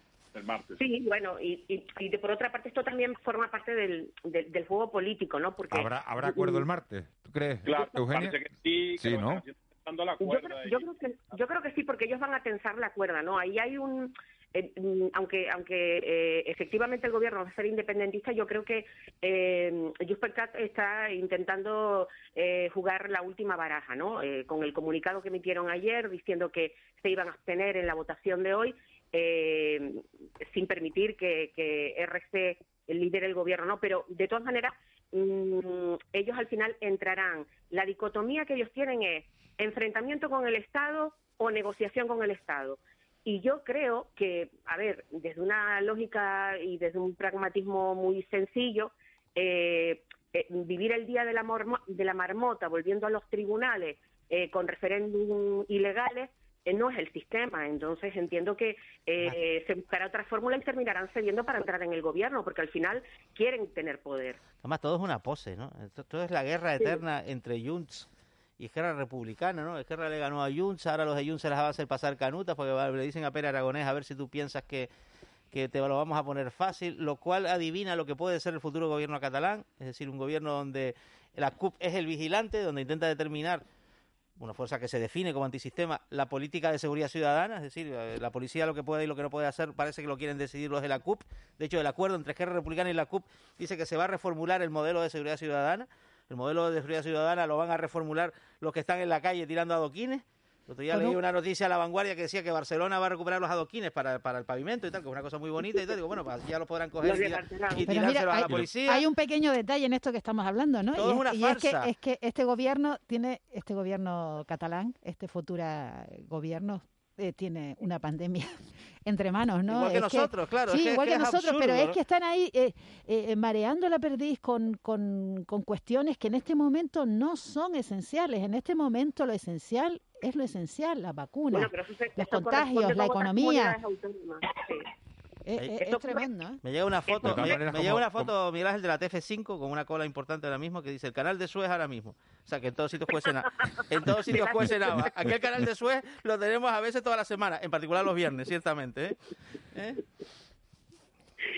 El martes. Sí, bueno, y, y, y de, por otra parte esto también forma parte del, del, del juego político, ¿no? Porque ¿Habrá, habrá acuerdo el martes? ¿Tú crees, Claro, Eugenia? parece que sí, que Sí, ¿no? la Yo creo, yo creo que yo creo que sí porque ellos van a tensar la cuerda no ahí hay un eh, mm, aunque aunque eh, efectivamente el gobierno va a ser independentista yo creo que eh, Junts Cat está intentando eh, jugar la última baraja no Eh, con el comunicado que emitieron ayer diciendo que se iban a abstener en la votación de hoy eh, sin permitir que, que RC lidere el gobierno, ¿no? Pero de todas maneras, mm, ellos al final entrarán. La dicotomía que ellos tienen es enfrentamiento con el Estado o negociación con el Estado. Y yo creo que, a ver, desde una lógica y desde un pragmatismo muy sencillo, eh, eh, vivir el día de la, de la marmota volviendo a los tribunales eh, con referéndum ilegales eh, no es el sistema. Entonces entiendo que eh, se buscará otra fórmula y terminarán cediendo para entrar en el gobierno, porque al final quieren tener poder. Además, todo es una pose, ¿no? Todo es la guerra Sí. eterna entre Junts y Esquerra republicana, ¿no? Esquerra le ganó a Junts, ahora los de Junts se las va a hacer pasar canutas porque le dicen a Pere Aragonés a ver si tú piensas que, que te lo vamos a poner fácil, lo cual adivina lo que puede ser el futuro gobierno catalán, es decir, un gobierno donde la CUP es el vigilante, donde intenta determinar una fuerza que se define como antisistema, la política de seguridad ciudadana, es decir, eh, la policía lo que puede y lo que no puede hacer parece que lo quieren decidir los de la CUP. De hecho, el acuerdo entre Esquerra Republicana y la CUP dice que se va a reformular el modelo de seguridad ciudadana. El modelo de seguridad ciudadana lo van a reformular los que están en la calle tirando adoquines. El otro día Bueno. leí una noticia a la vanguardia que decía que Barcelona va a recuperar los adoquines para, para el pavimento y tal, que es una cosa muy bonita y tal. Digo, bueno, pues ya lo podrán coger Los y, y tirárselos mira, a hay, la policía. hay un pequeño detalle en esto que estamos hablando, ¿no? Todo y es una y es, que, es que este gobierno tiene, este gobierno catalán, este futura gobierno eh, tiene una pandemia entre manos, ¿no? Igual que Es nosotros, claro, Sí, es que- igual que nosotros, pero es ¿no? que están ahí eh, eh, mareando la perdiz con, con, con cuestiones que en este momento no son esenciales. En este momento lo esencial es lo esencial, Bueno, pero eso se- los eso contagios, la economía. sí. Eh, eh, Esto- es tremendo, ¿eh? Me llega una foto, me, me llega como- una foto, Miguel Ángel, de la TF5 con una cola importante ahora mismo que dice el canal de Suez ahora mismo. O sea, que en todos sitios cuecen en todos sitios cuecen agua. Aquí el canal de Suez lo tenemos a veces toda la semana, en particular los viernes, ciertamente. ¿eh? ¿Eh?